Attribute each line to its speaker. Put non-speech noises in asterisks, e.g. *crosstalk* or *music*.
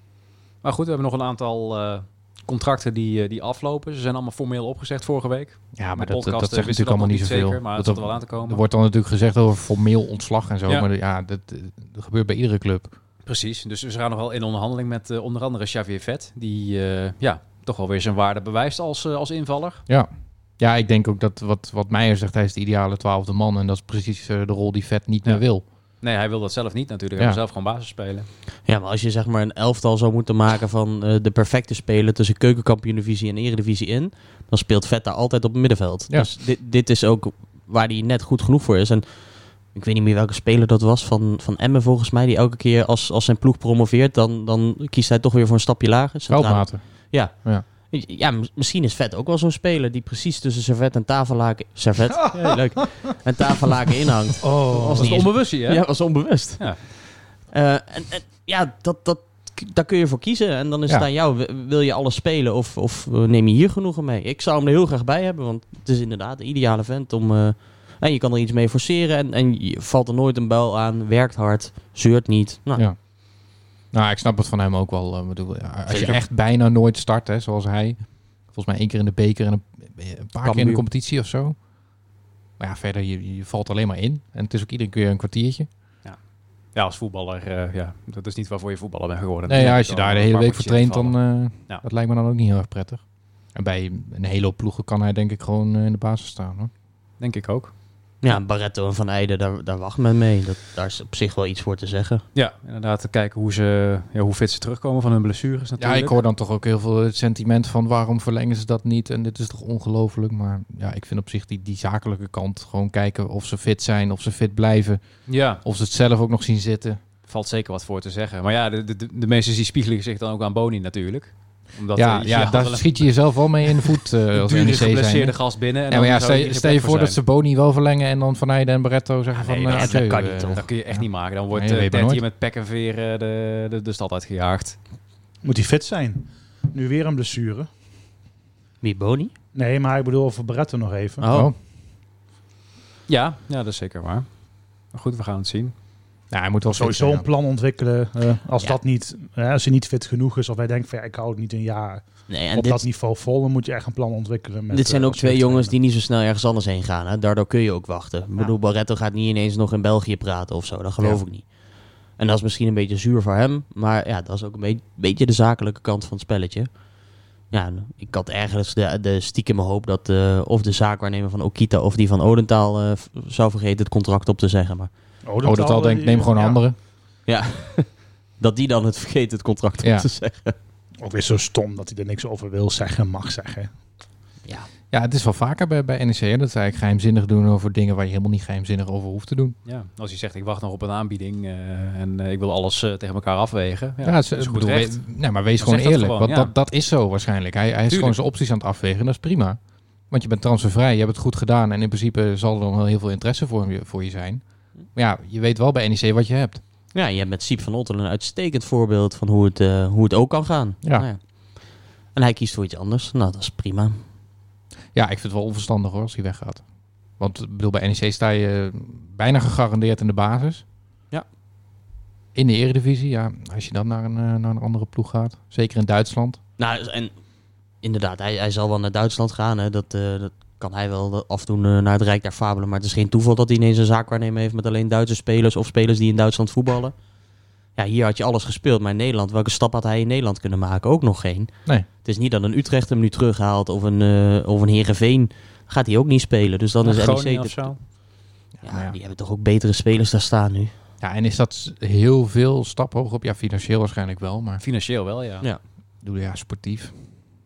Speaker 1: Maar goed, we hebben nog een aantal eh, contracten die, eh, die aflopen. Ze zijn allemaal formeel opgezegd vorige week.
Speaker 2: Ja,
Speaker 1: De
Speaker 2: maar dat, dat,
Speaker 1: podcast,
Speaker 2: dat
Speaker 1: eh,
Speaker 2: zegt
Speaker 1: wisten
Speaker 2: natuurlijk allemaal
Speaker 1: dat nog
Speaker 2: niet
Speaker 1: niet
Speaker 2: zoveel.
Speaker 1: zeker, maar het
Speaker 2: Dat-
Speaker 1: zat wel aan te komen.
Speaker 2: Er wordt dan natuurlijk gezegd over formeel ontslag en zo.
Speaker 1: Ja.
Speaker 2: Maar ja, dat, eh, dat gebeurt bij iedere club.
Speaker 1: Precies, dus we gaan nog wel in onderhandeling met eh, onder andere Xavier Vet. Die eh, ja, toch wel weer zijn waarde bewijst als, eh, als invaller.
Speaker 2: Ja. Ja, ik denk ook dat wat, wat Meijer zegt, hij is de ideale twaalfde man. En dat is precies eh, de rol die Vet niet
Speaker 1: Ja.
Speaker 2: meer wil.
Speaker 1: Nee, hij wil dat zelf niet natuurlijk. Hij
Speaker 2: Ja.
Speaker 1: wil zelf gewoon basis spelen.
Speaker 3: Ja, maar als je zeg maar een elftal zou moeten maken van eh, de perfecte speler tussen keukenkampioen-divisie en eredivisie in, dan speelt Vet daar altijd op het middenveld.
Speaker 2: Ja.
Speaker 3: Dus dit, dit is ook waar hij net goed genoeg voor is. En ik weet niet meer welke speler dat was van, van Emmen volgens mij, die elke keer als, als zijn ploeg promoveert, dan, dan kiest hij toch weer voor een stapje lager. Centraal.
Speaker 2: Veldmaten.
Speaker 3: Ja, m- misschien is Vet ook wel zo'n speler die precies tussen servet en tafellaken... Servet? *laughs* Ja, leuk. En tafellaken inhangt.
Speaker 4: Oh,
Speaker 1: Dat is
Speaker 3: niet
Speaker 1: het onbewustje, hè?
Speaker 3: Ja, was onbewust.
Speaker 1: Ja.
Speaker 3: Eh, en, en ja, dat, dat, daar kun je voor kiezen. En dan is het
Speaker 2: Ja.
Speaker 3: aan jou. W- Wil je alles spelen of, of eh, neem je hier genoegen mee? Ik zou hem er heel graag bij hebben, want het is inderdaad de ideale vent om... eh, en je kan er iets mee forceren en, en je valt er nooit een buil aan. Werkt hard, zeurt niet. Nou,
Speaker 2: Ja. Nou, ik snap het van hem ook wel. eh, bedoel, ja, als je
Speaker 3: Zeker.
Speaker 2: echt bijna nooit start, hè, zoals hij. Volgens mij één keer in de beker en een, een paar keer in de
Speaker 3: Cambuur.
Speaker 2: competitie of zo. Maar ja, verder, je, je valt alleen maar in. En het is ook iedere keer een kwartiertje.
Speaker 1: Ja, als voetballer, eh, ja, dat is niet waarvoor je voetballer bent geworden.
Speaker 2: Nee, ja,
Speaker 1: Dan
Speaker 2: als je
Speaker 1: moet
Speaker 2: daar de
Speaker 1: dan
Speaker 2: hele
Speaker 1: een
Speaker 2: week
Speaker 1: paar
Speaker 2: voor
Speaker 1: potjes
Speaker 2: traint, dan...
Speaker 1: invallen.
Speaker 2: eh,
Speaker 1: Ja.
Speaker 2: Dat lijkt me dan ook niet heel erg prettig. En bij een hele hoop ploegen kan hij denk ik gewoon eh, in de basis staan. Hoor.
Speaker 1: Denk ik ook.
Speaker 3: ja, Barretto en Van Eijden, daar, daar wacht men mee. Dat, daar is op zich wel iets voor te zeggen.
Speaker 1: Ja, inderdaad. Te kijken hoe, ze, ja, hoe fit ze terugkomen van hun blessures
Speaker 2: Ja,
Speaker 1: natuurlijk.
Speaker 2: ik hoor dan toch ook heel veel het sentiment van waarom verlengen ze dat niet? En dit is toch ongelooflijk? Maar ja, ik vind op zich die, die zakelijke kant gewoon kijken of ze fit zijn, of ze fit blijven,
Speaker 1: Ja,
Speaker 2: of ze het zelf ook nog zien zitten.
Speaker 1: valt zeker wat voor te zeggen. Maar ja, de, de, de meesten die spiegelen zich dan ook aan Boni natuurlijk. Omdat
Speaker 2: ja,
Speaker 1: eh,
Speaker 2: ja,
Speaker 1: had
Speaker 2: daar
Speaker 1: wel een
Speaker 2: schiet je jezelf wel mee in de voet
Speaker 1: *laughs*
Speaker 2: eh, als
Speaker 1: dure
Speaker 2: NEC zijn.
Speaker 1: geblesseerde gast binnen. En
Speaker 2: Ja,
Speaker 1: dan
Speaker 2: maar ja,
Speaker 1: zou
Speaker 2: stel,
Speaker 1: je
Speaker 2: je-
Speaker 1: geen
Speaker 2: stel je
Speaker 1: plek
Speaker 2: voor dat
Speaker 1: zijn.
Speaker 2: ze Boni wel verlengen en dan Van Eijden en Barretto zeggen
Speaker 1: nee,
Speaker 2: van...
Speaker 1: maar
Speaker 2: eh,
Speaker 1: dat
Speaker 2: adieu,
Speaker 3: kan niet,
Speaker 2: eh.
Speaker 3: toch?
Speaker 1: Dat kun je echt
Speaker 2: Ja.
Speaker 1: niet maken. Dan wordt
Speaker 2: Nee,
Speaker 1: eh,
Speaker 2: weet
Speaker 1: Ted
Speaker 2: maar nooit.
Speaker 1: hier met pek en veer eh, de, de, de stad uitgejaagd.
Speaker 4: Moet hij fit zijn? Nu weer een blessure.
Speaker 3: Wie, Boni?
Speaker 4: Nee, maar ik bedoel over Barretto nog even.
Speaker 3: Oh.
Speaker 2: Oh.
Speaker 1: Ja, ja, dat is zeker waar. Maar goed, we gaan het zien.
Speaker 2: Ja, Nou, hij moet wel fit
Speaker 4: Sowieso
Speaker 2: zijn,
Speaker 4: een plan ontwikkelen. eh, als
Speaker 3: Ja.
Speaker 4: dat niet, hè, als hij niet fit genoeg is, of wij denken van ja, ik hou het niet een jaar
Speaker 3: Nee, en
Speaker 4: op
Speaker 3: dit,
Speaker 4: dat niveau vol, dan moet je echt een plan ontwikkelen. Met,
Speaker 3: Dit zijn
Speaker 4: eh,
Speaker 3: ook
Speaker 4: als
Speaker 3: twee jongens
Speaker 4: jeugdtrainer.
Speaker 3: die niet zo snel ergens anders heen gaan. Hè? Daardoor kun je ook wachten. Ik bedoel, Barretto gaat niet ineens nog in België praten of zo. Dat geloof
Speaker 2: Ja.
Speaker 3: ik niet. En dat is misschien een beetje zuur voor hem. Maar ja, dat is ook een be- beetje de zakelijke kant van het spelletje. Ja, en ik had ergens de, de stiekeme hoop dat eh, of de zaakwaarnemer van Okita of die van Odentaal eh, v- zou vergeten het contract op te zeggen. Maar
Speaker 2: ja. Oh, dat al denkt,
Speaker 4: eh,
Speaker 2: neem gewoon een
Speaker 4: ja.
Speaker 2: andere.
Speaker 3: ja, dat die dan het *laughs* vergeet het contract op
Speaker 2: Ja.
Speaker 3: te zeggen.
Speaker 4: Ook weer zo stom dat hij er niks over wil zeggen, mag zeggen.
Speaker 3: Ja,
Speaker 2: Ja, het is wel vaker bij, bij NEC hè, dat ze eigenlijk geheimzinnig doen over dingen waar je helemaal niet geheimzinnig over hoeft te doen.
Speaker 1: Ja, als hij zegt, ik wacht nog op een aanbieding eh, en eh, ik wil alles eh, tegen elkaar afwegen. Ja,
Speaker 2: Ja, het is-
Speaker 1: dat is
Speaker 2: ik
Speaker 1: goed
Speaker 2: bedoel,
Speaker 1: recht.
Speaker 2: we- nee, maar wees
Speaker 1: Dan
Speaker 2: gewoon
Speaker 1: zegt dat
Speaker 2: eerlijk.
Speaker 1: gewoon,
Speaker 2: want
Speaker 1: ja.
Speaker 2: dat, dat is zo waarschijnlijk. Hij, hij is gewoon
Speaker 1: Tuurlijk.
Speaker 2: zijn opties aan het afwegen. en Dat is prima. Want je bent transfervrij. Je hebt het goed gedaan. En in principe zal er dan wel heel veel interesse voor je, voor je zijn. Maar ja, je weet wel bij NEC wat je hebt.
Speaker 3: Ja, je hebt met Siep van Ottelen een uitstekend voorbeeld van hoe het, eh, hoe het ook kan gaan.
Speaker 2: Ja.
Speaker 3: Nou En hij kiest voor iets anders. Nou, dat is prima.
Speaker 2: Ja, ik vind het wel onverstandig hoor als hij weggaat. Want ik bedoel, bij NEC sta je bijna gegarandeerd in de basis.
Speaker 3: Ja.
Speaker 2: In de eredivisie, ja. Als je dan naar een, eh, naar een andere ploeg gaat. Zeker in Duitsland.
Speaker 3: Nou, en inderdaad, hij, hij zal wel naar Duitsland gaan. Hè. Dat, eh, dat kan hij wel afdoen eh, naar het Rijk daar fabelen. Maar het is geen toeval dat hij ineens een zaakwaarnemer heeft met alleen Duitse spelers of spelers die in Duitsland voetballen. Ja, hier had je alles gespeeld, maar in Nederland, welke stap had hij in Nederland kunnen maken? Ook nog geen.
Speaker 2: Nee.
Speaker 3: Het is niet dat een Utrecht hem nu terughaalt of een, eh of een Heerenveen. Gaat hij ook niet spelen. Dus dan is
Speaker 2: E
Speaker 3: NEC...
Speaker 1: Groningen
Speaker 3: de-
Speaker 1: of zo.
Speaker 3: Ja,
Speaker 2: Maar ja.
Speaker 3: die hebben toch ook betere spelers daar staan nu.
Speaker 2: Ja, en is dat heel veel stap hoog op? Ja, financieel waarschijnlijk wel. Maar
Speaker 1: Financieel wel, ja.
Speaker 3: Ja.
Speaker 2: ik bedoel, ja, sportief.